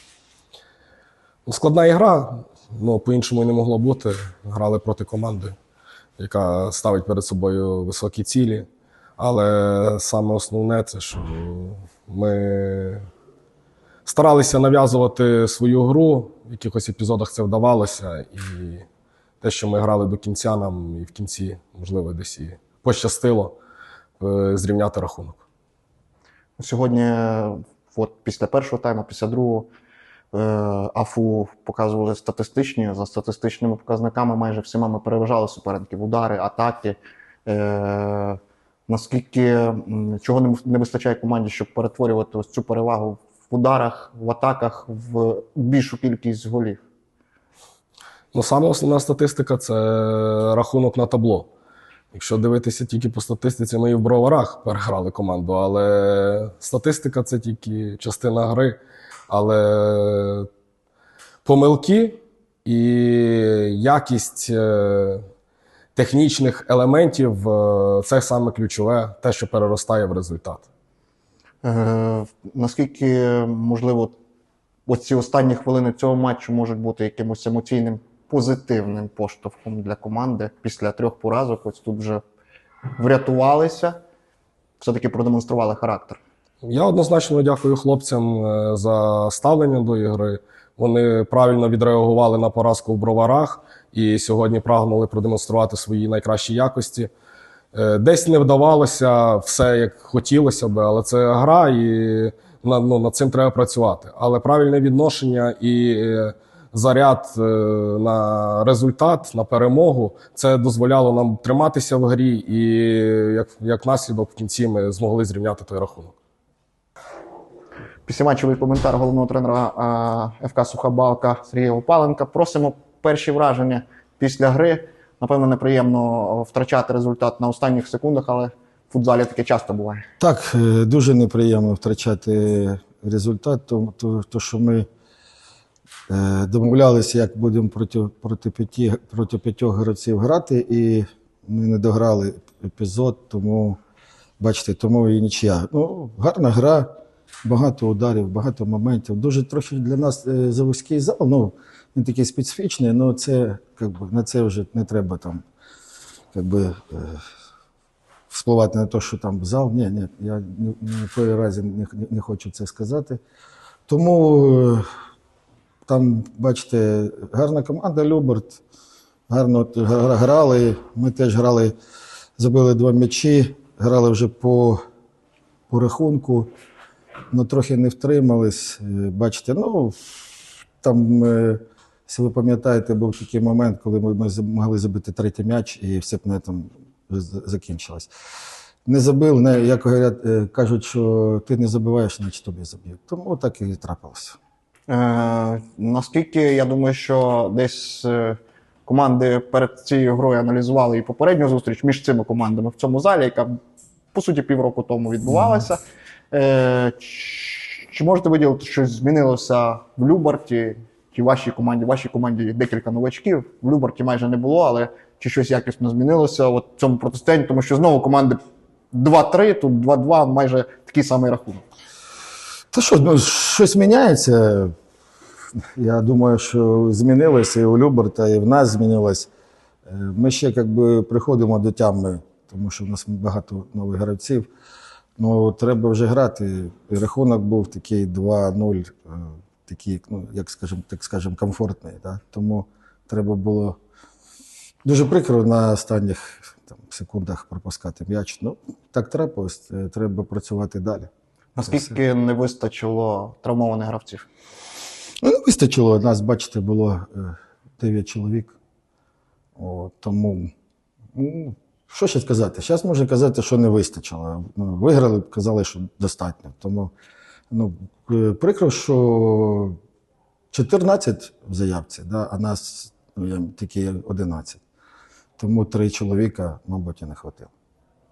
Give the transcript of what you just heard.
Ну, Складна ігра, ну по-іншому і не могло бути. Грали проти команди, яка ставить перед собою високі цілі. Але саме основне це, що ми старалися нав'язувати свою гру, в якихось епізодах це вдавалося. І те, що ми грали до кінця, нам і в кінці, можливо, десь і пощастило е, зрівняти рахунок. Сьогодні, е, от після першого тайму, після другого, е, АФУ показували статистичні. За статистичними показниками майже всіма ми переважали суперників. Удари, атаки. Е, Наскільки чого не- вистачає команді, щоб перетворювати ось цю перевагу в ударах, в атаках, в більшу кількість голів? Ну, саме основна статистика це рахунок на табло. Якщо дивитися тільки по статистиці, ми і в броварах переграли команду, але статистика це тільки частина гри. Але помилки і якість е, технічних елементів е, це саме ключове, те, що переростає в результат. Е, наскільки, можливо, оці останні хвилини цього матчу можуть бути якимось емоційним позитивним поштовхом для команди після трьох поразок? Ось тут вже врятувалися, все-таки продемонстрували характер. Я однозначно дякую хлопцям е, за ставлення до ігри. Вони правильно відреагували на поразку в броварах і сьогодні прагнули продемонструвати свої найкращі якості. Е, Десь не вдавалося все як хотілося би, але це гра, і ну, над цим треба працювати. Але правильне відношення і е, заряд е, на результат, на перемогу, це дозволяло нам триматися в грі, і як, як наслідок в кінці ми змогли зрівняти той рахунок. Післяматчевий коментар головного тренера а, ФК Суха Балка Сергія Опаленка. Просимо перші враження після гри. Напевно, неприємно втрачати результат на останніх секундах, але в футзалі таке часто буває. Так, е, дуже неприємно втрачати результат, то, то, то що ми домовлялися, як будемо проти, проти, п'яті, проти п'ятьох гравців грати, і ми не дограли епізод, тому бачите, тому і нічия. Ну, гарна гра, багато ударів, багато моментів. Дуже трохи для нас е, завузький зал. Ну, він такий специфічний, але це, как би, на це вже не треба там. Би, е, вспливати на те, що там зал. Ні, ні, я ні, в якої разі не, не хочу це сказати. Тому е, там, бачите, гарна команда Люберт, гарно грали. Ми теж грали, забили два м'ячі, грали вже по, по рахунку, ну трохи не втримались. Е, Бачите, ну там. е, Якщо ви пам'ятаєте, був такий момент, коли ми, могли забити третій м'яч, і все б на цьому закінчилось. Не забив, не, як е, кажуть, що ти не забиваєш, значить тобі заб'ють. Тому так і трапилося. Е, наскільки я думаю, що десь е, команди перед цією грою аналізували і попередню зустріч між цими командами в цьому залі, яка по суті півроку тому відбувалася. Е, чи можете виділити, що змінилося в Любарті? Чи в вашій команді? В вашій команді декілька новачків. В Любарті майже не було, але чи щось якісно змінилося от в цьому протистоянні? Тому що знову команди 2-3, тут 2-2, майже такий самий рахунок. Та що, ну, щось міняється. Я думаю, що змінилося і у Люберта, і в нас змінилось. Е, Ми ще якби приходимо до тями, тому що в нас багато нових гравців. Ну, треба вже грати. І рахунок був такий 2-0, е, такий, ну, як скажем, так скажем, комфортний. Да? Тому треба було дуже прикро на останніх там, секундах пропускати м'яч. Ну, так трапилось, е, треба працювати далі. Наскільки не вистачило травмованих гравців? Ну, не вистачило. Нас, бачите, було 9 чоловік. О, тому, ну, що ще сказати? Зараз можна казати, що не вистачило. Ну, виграли, казали, що достатньо. Тому ну, е, прикро, що 14 в заявці, да, а нас ну, тільки 11. Тому три чоловіка, мабуть, і не хватило.